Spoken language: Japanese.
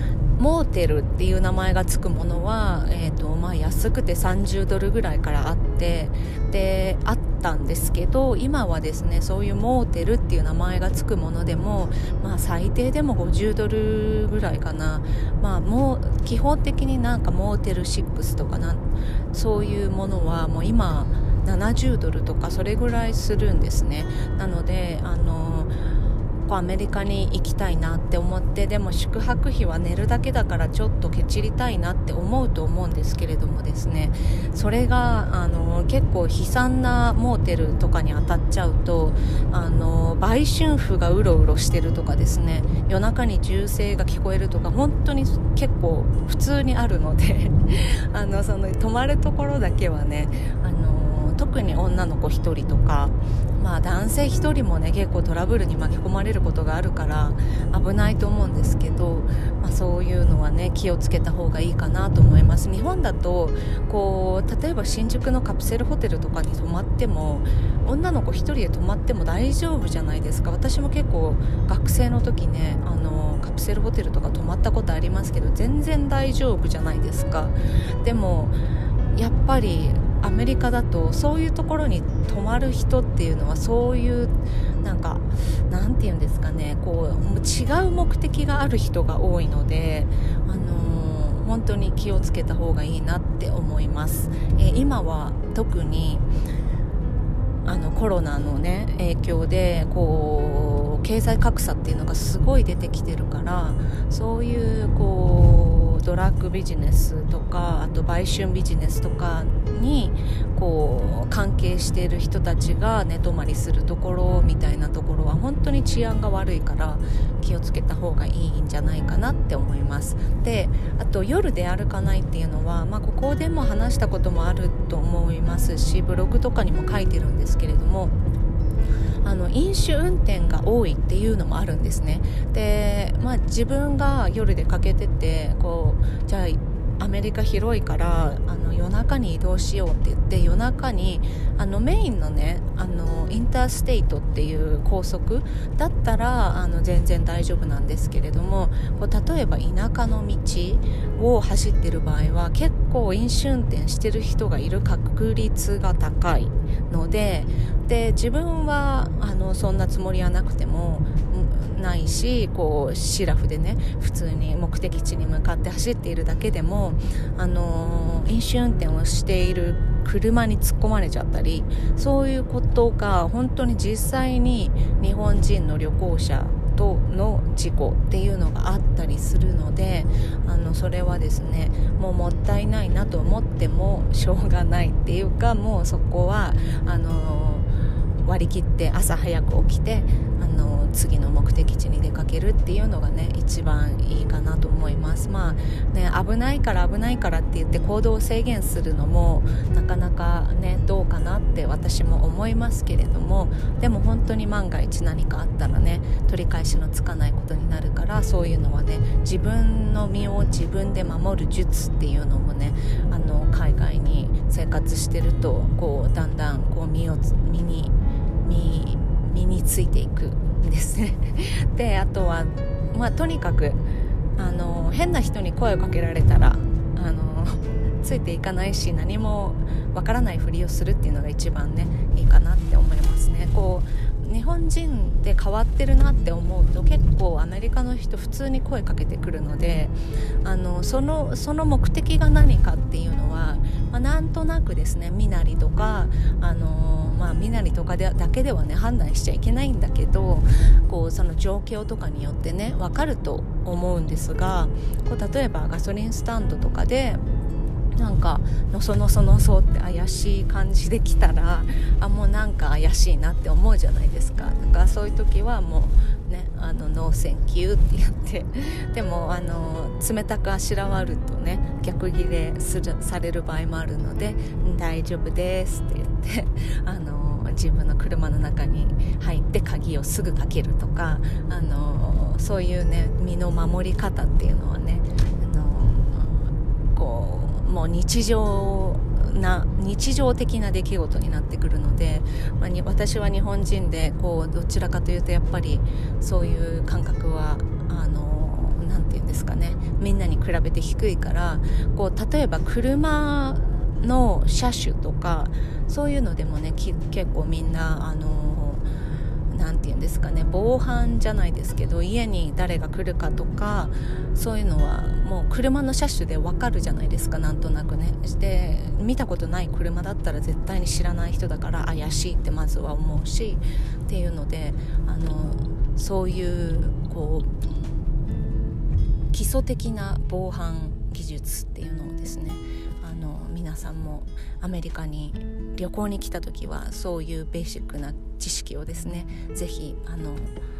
モーテルっていう名前がつくものは、えーとまあ、安くて30ドルぐらいからあってであったんですけど今はですねそういうモーテルっていう名前がつくものでも、まあ、最低でも50ドルぐらいかな、まあ、もう基本的になんかモーテル6とかなそういうものはもう今70ドルとかそれぐらいするんですね。なのであのアメリカに行きたいなって思ってでも宿泊費は寝るだけだからちょっとケチりたいなって思うと思うんですけれどもですね。それがあの結構悲惨なモーテルとかに当たっちゃうとあの売春婦がうろうろしてるとかですね。夜中に銃声が聞こえるとか本当に結構普通にあるので あのその泊まるところだけはねあの特に女の子1人とかまあ、男性1人もね結構トラブルに巻き込まれることがあるから危ないと思うんですけど、まあ、そういうのはね気をつけた方がいいかなと思います。日本だとこう例えば新宿のカプセルホテルとかに泊まっても女の子1人で泊まっても大丈夫じゃないですか。私も結構学生の時ねあのカプセルホテルとか泊まったことありますけど全然大丈夫じゃないですか。でもやっぱりアメリカだとそういうところに泊まる人っていうのはそういうなんかなんて言うんですかねこう違う目的がある人が多いので、あのー、本当に気をつけた方がいいなって思います。えー、今は特にあのコロナの、ね、影響でこう経済格差っていうのがすごい出てきてるからそういうこうドラッグビジネスとかあと売春ビジネスとかにこう関係している人たちが寝泊まりするところみたいなところは本当に治安が悪いから気をつけた方がいいんじゃないかなって思います。であと夜で歩かないっていうのは、まあ、ここでも話したこともあると思いますしブログとかにも書いてるんですけれどもあの飲酒運転が多いっていうのもあるんですね。で、まあ、自分が夜出かけててこうじゃあアメリカ広いからあの夜中に移動しようって言って夜中にあのメインのねあのインターステイトっていう高速だったらあの全然大丈夫なんですけれどもこう例えば田舎の道を走ってる場合は結構飲酒運転してる人がいる確率が高いのでで自分はあのそんなつもりはなくてもないしこうシラフでね普通に目的地に向かって走っているだけでも、あの飲酒運転をしている車に突っ込まれちゃったりそういうことが本当に実際に日本人の旅行者との事故っていうのがあったりするのであのそれはですねもうもったいないなと思ってもしょうがないっていうかもうそこはあの割り切って朝早く起きてあの次の目的地に出かけるっていうのがね一番いいかなと思います。まあね危ないから危ないからって言って行動を制限するのもなかなかねどうかなって私も思いますけれどもでも本当に万が一何かあったらね取り返しのつかないことになるからそういうのはね自分の身を自分で守る術っていうのもねあの海外に生活してるとこうだんだんこう身を身にに身についていくんですね。であとは、まあ、とにかくあの変な人に声をかけられたらあのついていかないし何もわからないふりをするっていうのが一番ねいいかなって思いますね。こう日本人で変わってるなって思うと結構アメリカの人普通に声かけてくるのであのそのその目的が何かっていうのは、まあ、なんとなくですね身なりとかあの、まあ、身なりとかでだけではね判断しちゃいけないんだけどこうその状況とかによってね分かると思うんですがこう例えばガソリンスタンドとかでなんかのそのそのそって怪しい感じで来たらあもうなんか怪しいなって思うじゃないですか。だかそういう時はもうねあのノーセンキューって言って でもあの冷たくあしらわるとね逆ギレするされる場合もあるので大丈夫ですって言って あの自分の車の中に入って鍵をすぐかけるとかあのそういうね身の守り方っていうのはねもう日常な日常的な出来事になってくるので、まあ、私は日本人でこうどちらかというとやっぱりそういう感覚はあのなて言うんですかねみんなに比べて低いからこう例えば車の車種とかそういうのでもね結構みんなあの何て言うんですかね防犯じゃないですけど家に誰が来るかとかそういうのはもう車の車種で分かるじゃないですかなんとなくね。で見たことない車だったら絶対に知らない人だから怪しいってまずは思うしっていうのであのそういうこう基礎的な防犯技術っていうのをですね皆さんもアメリカに旅行に来た時はそういうベーシックな知識をですね是非あの